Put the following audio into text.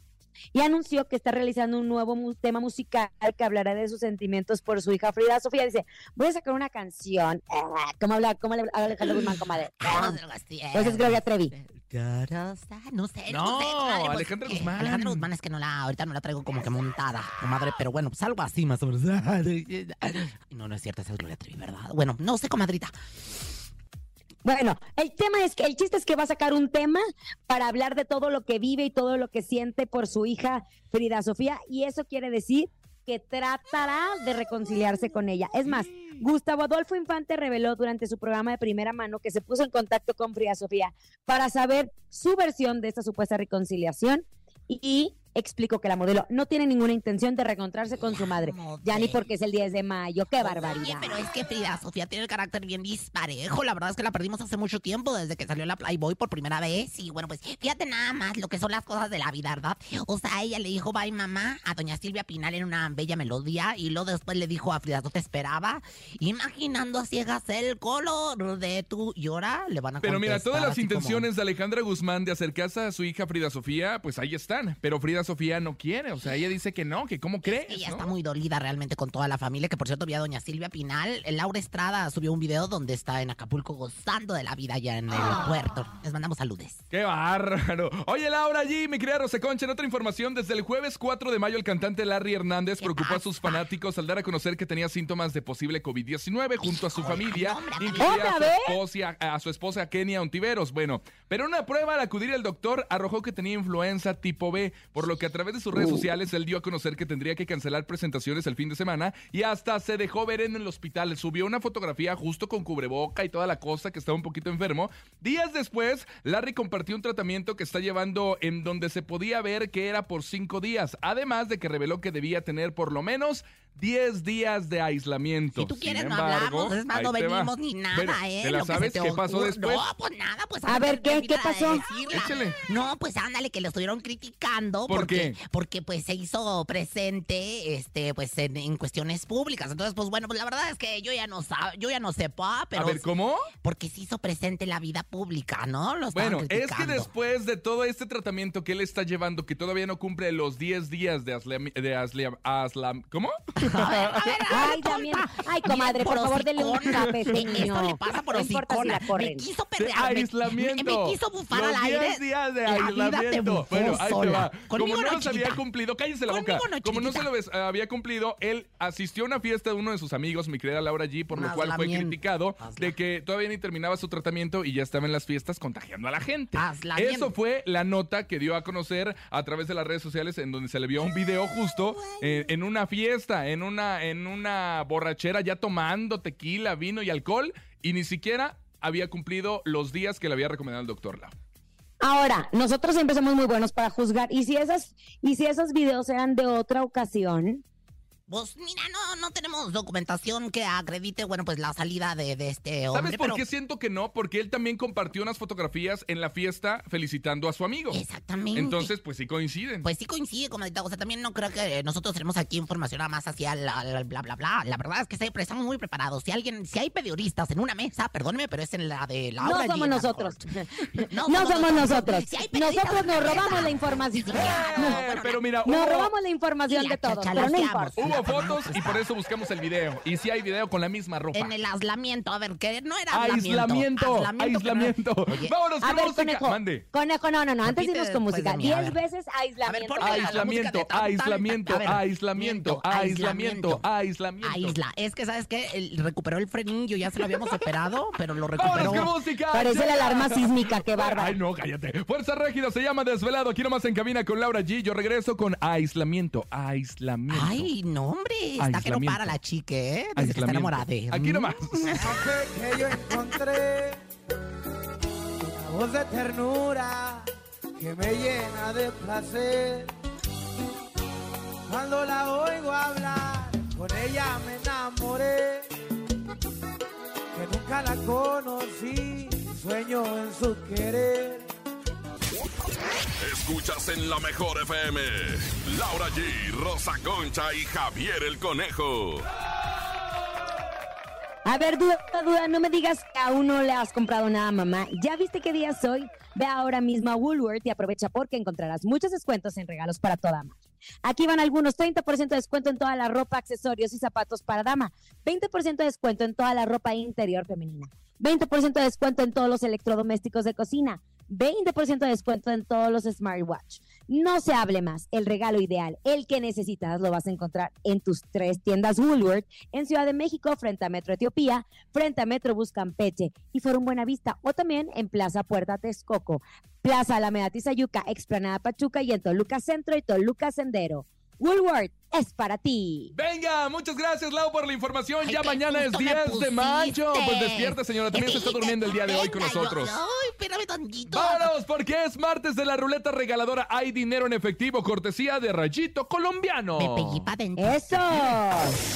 y anunció que está realizando un nuevo mu- tema musical que hablará de sus sentimientos por su hija Frida Sofía. Dice, voy a sacar una canción. Ah, ¿Cómo habla? ¿Cómo le habla Alejandro Guzmán, comadre? Ah. Pues es Gloria Trevi. Tarosa, eh. No sé, no, No, sé. comadre, pues, Alejandra que Guzmán. Alejandra Guzmán es que no la, ahorita no la traigo como que montada, comadre, pero bueno, pues algo así más o menos. Ay, No, no es cierto, esa es Gloria Trevi, ¿verdad? Bueno, no sé, comadrita. Bueno, el tema es que el chiste es que va a sacar un tema para hablar de todo lo que vive y todo lo que siente por su hija Frida Sofía y eso quiere decir que tratará de reconciliarse con ella. Es más, Gustavo Adolfo Infante reveló durante su programa de primera mano que se puso en contacto con Frida Sofía para saber su versión de esta supuesta reconciliación y explicó que la modelo no tiene ninguna intención de reencontrarse con su madre, ya ni porque es el 10 de mayo. ¡Qué Oye, barbaridad! pero es que Frida Sofía tiene el carácter bien disparejo. La verdad es que la perdimos hace mucho tiempo, desde que salió la Playboy por primera vez. Y bueno, pues fíjate nada más lo que son las cosas de la vida, ¿verdad? O sea, ella le dijo bye mamá a doña Silvia Pinal en una bella melodía. Y luego después le dijo a Frida, no te esperaba. Imaginando a ciegas el color de tu llora. Le van a Pero mira, contestar todas las así como, intenciones de Alejandra Guzmán de acercarse a su hija Frida Sofía, pues ahí están. Pero Frida Sofía no quiere, o sea, ella dice que no, que cómo crees. Ella ¿no? está muy dolida realmente con toda la familia, que por cierto vi a doña Silvia Pinal. Eh, Laura Estrada subió un video donde está en Acapulco gozando de la vida allá en el Ah. puerto. Les mandamos saludes. ¡Qué bárbaro! Oye, Laura allí, mi querida Rosa Concha, en otra información, desde el jueves 4 de mayo el cantante Larry Hernández preocupó a sus fanáticos al dar a conocer que tenía síntomas de posible COVID-19 junto a su familia, incluida a su, esposa, a su esposa Kenia Ontiveros. Bueno, pero una prueba al acudir al doctor arrojó que tenía influenza tipo B, por lo que a través de sus redes sociales él dio a conocer que tendría que cancelar presentaciones el fin de semana y hasta se dejó ver en el hospital. Subió una fotografía justo con cubreboca y toda la cosa que estaba un poquito enfermo. Días después, Larry compartió un tratamiento que está llevando en donde se podía ver que era por cinco días, además de que reveló que debía tener por lo menos 10 días de aislamiento. Si tú quieres, Sin no embargo, hablamos, es más, ahí no te va. venimos ni nada, Bueno, ¿eh? ¿Te la Lo que se sabes te qué pasó ocurra- después? No, pues nada, pues... A ver, no ¿qué- termina qué de pasó? decirla. Échale. No, pues ándale, que lo estuvieron criticando. ¿Por porque, qué? Porque, pues, se hizo presente, este, pues, en, en cuestiones públicas. Entonces, pues, bueno, pues, la verdad es que yo ya no sab- yo ya no sé, pa, pero... A ver, ¿cómo? Porque se hizo presente en la vida pública, ¿no? Lo estaban Bueno, es que criticando. después de todo este tratamiento que él está llevando, que todavía no cumple los 10 días de, aslam- de aslam- aslam- ¿cómo? A ver, a ver, a ver, Ay, también. compa. Ay, comadre, por Bien favor, denle un porosicona. tapete, Esto le niño. pasa por No importa si hocicona. la corren. Me quiso De perrear. me- aislamiento. Me, me quiso bufar Los al 10 aire. días de La vida te aislamiento. bufó Bueno, ahí te sola. va. Conmigo Como no no, los había chiquita. cumplido, cállense la boca. Conmigo no, Como no se chiquita. lo ves- había cumplido, él asistió a una fiesta de uno de sus amigos, mi querida Laura G, por lo Hazla cual fue bien. criticado Hazla. de que todavía ni terminaba su tratamiento y ya estaba en las fiestas contagiando a la gente. Hazla bien. Eso fue la nota que dio a conocer a través de las redes sociales en donde se le vio un video justo eh, en una fiesta, en una, en una borrachera ya tomando tequila, vino y alcohol y ni siquiera había cumplido los días que le había recomendado el doctor Lau. Ahora, nosotros siempre somos muy buenos para juzgar. Y si esas, y si esos videos eran de otra ocasión, Pues mira, no, no tenemos documentación que acredite, bueno, pues la salida de, de este hombre. ¿Sabes por pero- qué siento que no? Porque él también compartió unas fotografías en la fiesta felicitando a su amigo. Exactamente. Entonces, pues sí coinciden. Pues sí coincide, comadita. O sea, también no creo que eh, nosotros tenemos aquí información nada más hacia la, la- bla, bla, bla. La verdad es que siempre estamos muy preparados. Si alguien, si hay periodistas en una mesa, perdóneme, pero es en la de la no somos nosotros. No, somos nosotros. Si hay periodistas Nosotros en la nos mesa. robamos la información. Eh, pero mira, Nos Oh, hubo- robamos la información Y de la todos, pero no chachalaseamos. importa. Hubo fotos y por eso buscamos el video. Y si hay video con la misma ropa. En el aislamiento, a ver, que no era aislamiento. aislamiento. que Aislamiento. no era- Oye, Vámonos A con ver, música. conejo. Mande. Conejo, no, no, no. Antes Repite irnos con después de música. mí, a Diez ver. veces A ver, aislamiento. ponme la- la música de Aislamiento, tan, tan, aislamiento, tan. A ver, aislamiento, aislamiento, aislamiento. Aísla. Es que, ¿sabes qué? Él recuperó el frenillo, ya se lo habíamos operado, pero lo ¡Vámonos con recuperó. música! Parece la Llega. alarma sísmica, qué Ay, bárbaro. no, cállate. Fuerza Régida se llama Desvelado. Aquí nomás en cabina con Laura G. Yo regreso con aislamiento, aislamiento. Ay, no, hombre. Está que no Aislamiento. para la chique, ¿eh? Desde que está Aislamiento. enamorada. de- Aquí nomás. que yo encontré una voz de ternura que me llena de placer. Cuando la oigo hablar, con ella me enamoré, que nunca la conocí, sueño en su querer. Escuchas en la mejor FM. Laura G, Rosa Concha y Javier el Conejo. A ver, duda, duda, no me digas que aún no le has comprado nada, mamá. ¿Ya viste qué día es hoy? Ve ahora mismo a Woolworth y aprovecha porque encontrarás muchos descuentos en regalos para toda dama. Aquí van algunos, 30% de descuento en toda la ropa, accesorios y zapatos para dama, 20% de descuento en toda la ropa interior femenina, 20% de descuento en todos los electrodomésticos de cocina, 20% de descuento en todos los smartwatch. No se hable más, el regalo ideal, el que necesitas, lo vas a encontrar en tus tres tiendas Woolworth en Ciudad de México, frente a Metro Etiopía, frente a Metro Buscampeche y Forum Buenavista, o también en Plaza Puerta Texcoco, Plaza Alameda Tizayuca, Explanada Pachuca y en Toluca Centro y Toluca Sendero. Woolworth es para ti. Venga, muchas gracias, Lau, por la información. Ay, ya qué mañana es susto me 10 de mayo. pusiste. Pues despierta, señora. También se está Sí, durmiendo el día de hoy con contenta, yo- nosotros. Ay, espérame tantito. Vámonos, porque es martes de la ruleta regaladora. Hay dinero en efectivo, cortesía de Rayito Colombiano. Me pellí pa' dentro. ¡Eso!